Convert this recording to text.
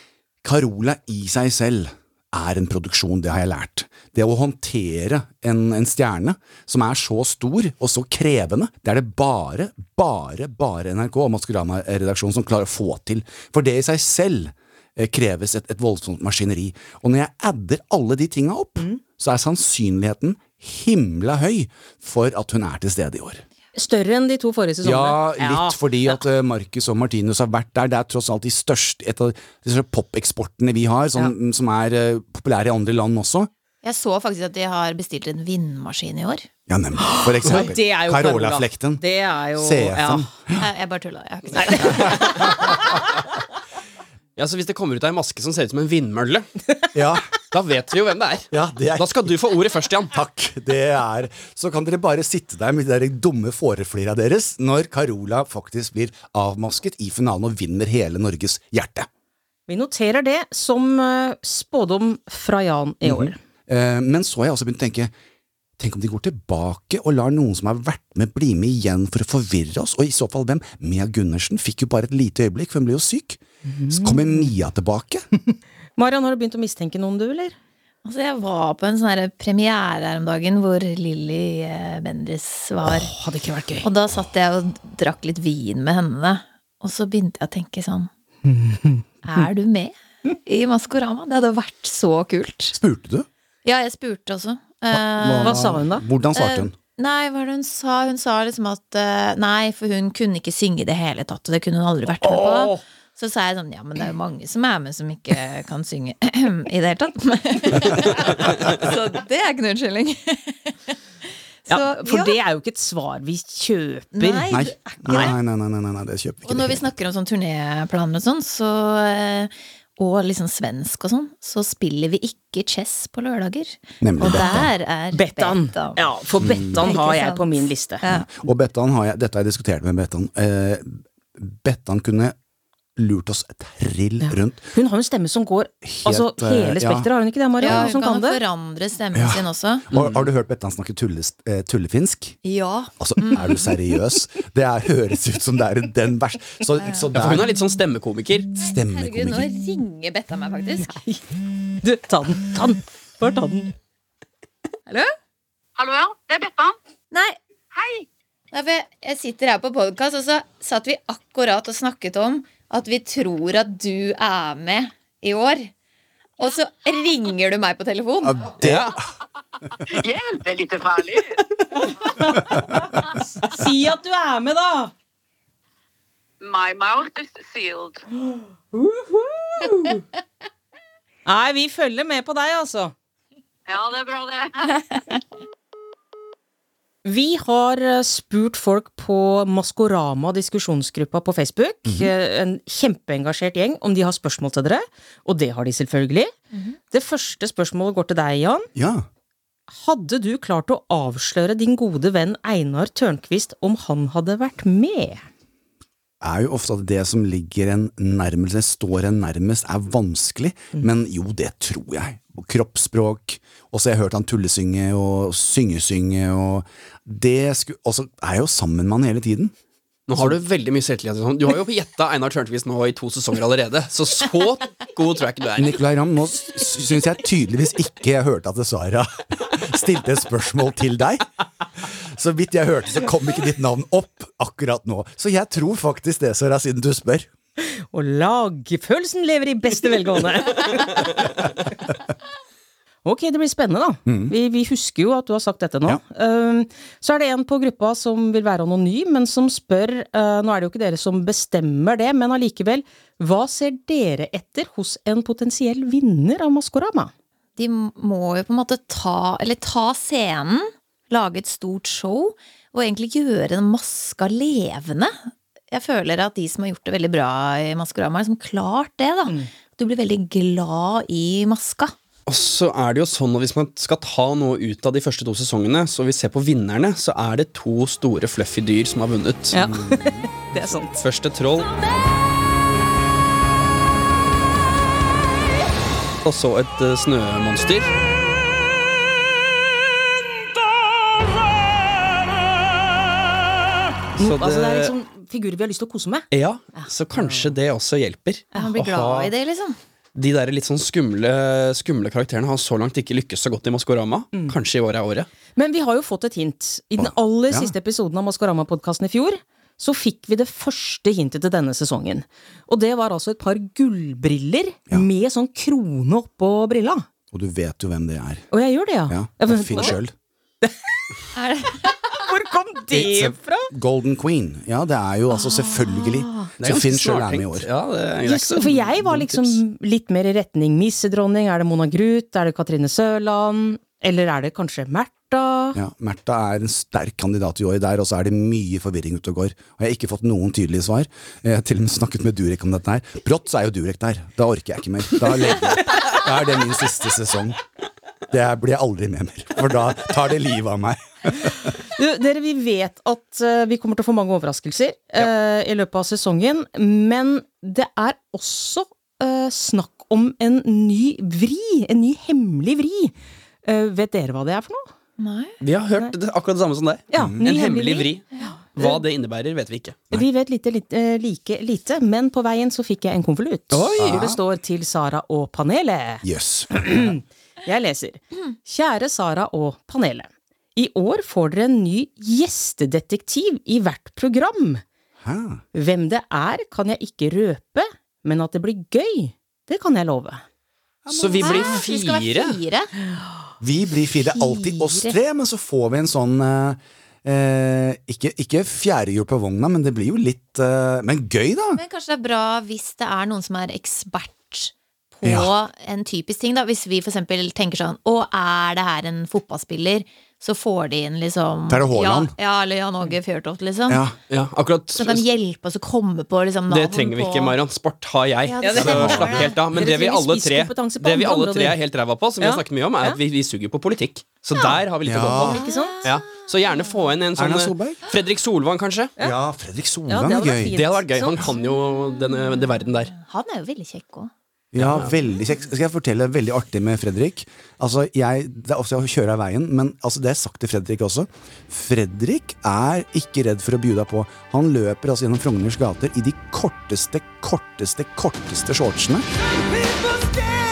Carola i seg selv er en produksjon, det har jeg lært. Det å håndtere en, en stjerne som er så stor og så krevende, det er det bare, bare, bare NRK og Maskorama-redaksjonen som klarer å få til. For det i seg selv eh, kreves et, et voldsomt maskineri. Og når jeg adder alle de tinga opp, så er sannsynligheten himla høy for at hun er til stede i år. Ja. Større enn de to forrige Ja, sesongene? litt fordi at eh, Marcus og Martinus har vært der. Det er tross alt de største, et av de største popeksportene vi har, som, som er eh, populære i andre land også. Jeg så faktisk at de har bestilt en vindmaskin i år. Ja, nemlig. For eksempel. Det er jo Carola-flekten. Det er jo ja. CF-en. Jeg, jeg bare tulla. Jeg har ikke sett det. ja så Hvis det kommer ut av en maske som ser ut som en vindmølle, Ja. da vet vi jo hvem det er. ja, det er Da skal du få ordet først, Jan. Takk. Det er Så kan dere bare sitte der med de der dumme fåreflira deres når Carola faktisk blir avmasket i finalen og vinner hele Norges hjerte. Vi noterer det som eh, spådom fra Jan i år. Eh, Men så har jeg også begynt å tenke Tenk om de går tilbake og lar noen som har vært med, bli med igjen for å forvirre oss? Og i så fall hvem? Mia Gundersen fikk jo bare et lite øyeblikk, for hun ble jo syk. Så kommer Mia tilbake? Marian, har du begynt å mistenke noen, du, eller? Altså, jeg var på en sånn her premiere her om dagen hvor Lilly eh, Bendriss var. Hadde ikke vært gøy. Og da satt jeg og drakk litt vin med henne. Og så begynte jeg å tenke sånn Er du med i Maskorama? Det hadde vært så kult. Spurte du? Ja, jeg spurte også. Eh, Hva sa hun da? Hvordan svarte hun? Nei, hva var det hun sa? Hun sa liksom at eh, nei, for hun kunne ikke synge i det hele tatt, og det kunne hun aldri vært med på. Så sa jeg sånn, ja, men det er jo mange som er med som ikke kan synge i det hele tatt. så det er ikke noen unnskyldning. Ja, Så, for ja. det er jo ikke et svar vi kjøper. Nei, Nei. det Eh, er ikke det. Nei, nei, nei, nei, nei, nei, det kjøper vi ikke. Og når det vi kjøper snakker om sånn turnéplaner og sånn, så eh, og liksom svensk og sånn, så spiller vi ikke chess på lørdager. Nemlig og Bettan. Mm. der er Bettan. Ja, for Bettan Ikke har jeg sant? på min liste. Ja. vi. Og Bettan har jeg, dette har jeg diskutert med Bettan. Eh, Bettan kunne lurt oss trill rundt. Hun har jo en stemme som går altså, eh, hele ja. spekteret, har hun ikke det, Marian? Ja, som hun kan kan jo det? forandre stemmen sin også. Har, har du hørt Bettan snakke tulles, eh, tullefinsk? Ja. Altså, er du seriøs? Det er, høres ut som det er den verste så, så Ja, for hun der er litt sånn stemmekomiker. Herregud, nå stemmekomiker. ringer Betta meg faktisk. Du, ta den, ta den! Bare ta den. Hallo, ja. Det er Bettan. Nei. Nei, for jeg- jeg sitter her på podkast, og så satt vi akkurat og snakket om at vi tror at du er med i år. Og så ringer du meg på telefon. Ja, det, Hjelp, det er litt farlig. Si at du er med, da! My mouth is sealed. Nei, vi følger med på deg, altså. Ja, det er bra, det. Vi har eh, spurt folk på Maskorama diskusjonsgruppa på Facebook, eh, en kjempeengasjert gjeng, om de har spørsmål til dere. Og det har de selvfølgelig. Det første spørsmålet går til deg, Jan. ja. Hadde du klart å avsløre din gode venn Einar Tørnquist om han hadde vært med? er jo ofte at det som ligger en nærmest, står en nærmest, er vanskelig. Mm. Men jo, det tror jeg. Og kroppsspråk. Og så har jeg hørt han tullesynge og syngesynge og det skulle, Og så er jeg jo sammen med han hele tiden. Nå har du veldig mye selvtillit. og sånn. Du har jo gjetta Einar Tørnquist nå i to sesonger allerede, så så god tror jeg ikke du er. Nicolay Ramm, nå syns jeg tydeligvis ikke jeg hørte at Sara stilte et spørsmål til deg. Så vidt jeg hørte, så kom ikke ditt navn opp akkurat nå. Så jeg tror faktisk det, Sara, siden du spør. Og lagfølelsen lever i beste velgående. Ok, det blir spennende, da. Vi, vi husker jo at du har sagt dette nå. Ja. Um, så er det en på gruppa som vil være anonym, men som spør uh, Nå er det jo ikke dere som bestemmer det, men allikevel. Hva ser dere etter hos en potensiell vinner av Maskorama? De må jo på en måte ta, eller ta scenen, lage et stort show, og egentlig gjøre den maska levende. Jeg føler at de som har gjort det veldig bra i Maskorama, har liksom klart det, da. Du blir veldig glad i maska. Og så er det jo sånn at Hvis man skal ta noe ut av de første to sesongene, så vi ser på vinnerne, så er det to store fluffy dyr som har vunnet. Ja, det er sant. Først et troll. Og så et eh, snømonster. Så Altså, det er liksom figurer vi har lyst til å kose med. Ja, så kanskje det også hjelper. Man blir Å ha glad i det, liksom. De der litt sånn skumle, skumle karakterene har så langt ikke lykkes så godt i Maskorama. Mm. Kanskje i år er året. Men vi har jo fått et hint. I den aller Ja. siste episoden av Maskorama-podkasten i fjor så fikk vi det første hintet til denne sesongen. Og det var altså et par gullbriller med sånn krone oppå brilla. Og du vet jo hvem det er. Og jeg gjør det, ja. Ja, Jeg det vet- er Finn sjøl. Hvor kom det fra? Golden Queen. Ja, det er jo altså selvfølgelig. Det er Så ganske Finn sjøl er med i snartenkt. år. Ja, det er Just, um, for jeg var liksom litt mer i retning missedronning. Er det Mona Gruth? Er det Katrine Sørland? Eller er det kanskje Märtha? Ja, Märtha er en sterk kandidat i år der, og så er det mye forvirring ute og går. Og jeg har ikke fått noen tydelige svar. Jeg har til og med snakket med Durek om dette her. Brått så er jo Durek der. Da orker jeg ikke mer. Da, legger jeg. da er det min siste sesong. Det her blir jeg aldri med mer, for da tar det livet av meg. Du, dere, vi vet at eh, vi kommer til å få mange overraskelser eh, i løpet av sesongen, men det er også eh, snakk om en ny vri, en ny hemmelig vri. Eh, vet dere hva det er for noe? Nei. Vi har hørt det, akkurat det samme som deg. Mm. Ja, ny En hemmelig vri. vri. Hva det innebærer, vet vi ikke. Vi vet lite, lite, eh, like lite, men på veien så fikk jeg en konvolutt. Hvor det står til Sara og panelet. Jøss. Jeg leser. Kjære Sara og panelet. I år får dere en ny gjestedetektiv i hvert program. Hæ? Hvem det er, kan jeg ikke røpe, men at det blir gøy, det kan jeg love. Så vi blir Hæ? Ah, Vi skal fire. være fire. Vi blir fire. Det er alltid oss tre, men så får vi en sånn eh, eh, Ikke, ikke fjerdehjul på vogna, men det blir jo litt eh, Men gøy, da! Men kanskje det er bra hvis det er noen som er ekspert på Ja. en typisk ting, da. Hvis vi for eksempel tenker sånn Å, er det her en fotballspiller? Så får de inn liksom Der er Haaland. Ja, ja, eller Jan Åge Fjørtoft, liksom. Ja. Ja, akkurat Som kan hjelpe oss å komme på liksom, Det navn trenger vi på- ikke, Marion. Sport har jeg. Ja, det så stemmer. slapp helt av. Men Dere det vi trenger alle tre, spisskompetanse på det vi andre alle tre områder. er helt ræva på, som vi Ja. har snakket mye om, er Ja. at vi, vi suger på politikk. Så der har vi litt Ja. å gå på. Ikke sant? Ja. Så gjerne få inn en sånn Erna eh, Solberg? Fredrik Solvang, kanskje. Ja, Fredrik Ja, Solvang det er hadde vært gøy. fint. Det hadde vært gøy. Sant? Han kan jo den, den verden der. Han er jo veldig kjekk òg. Ja, veldig kjekk. Skal jeg fortelle veldig artig med Fredrik? Altså, jeg, det er ofte jeg kjører av veien, men altså, det har jeg sagt til Fredrik også. Fredrik er ikke redd for å by deg på. Han løper altså gjennom Frogners gater i de korteste, korteste, korteste shortsene.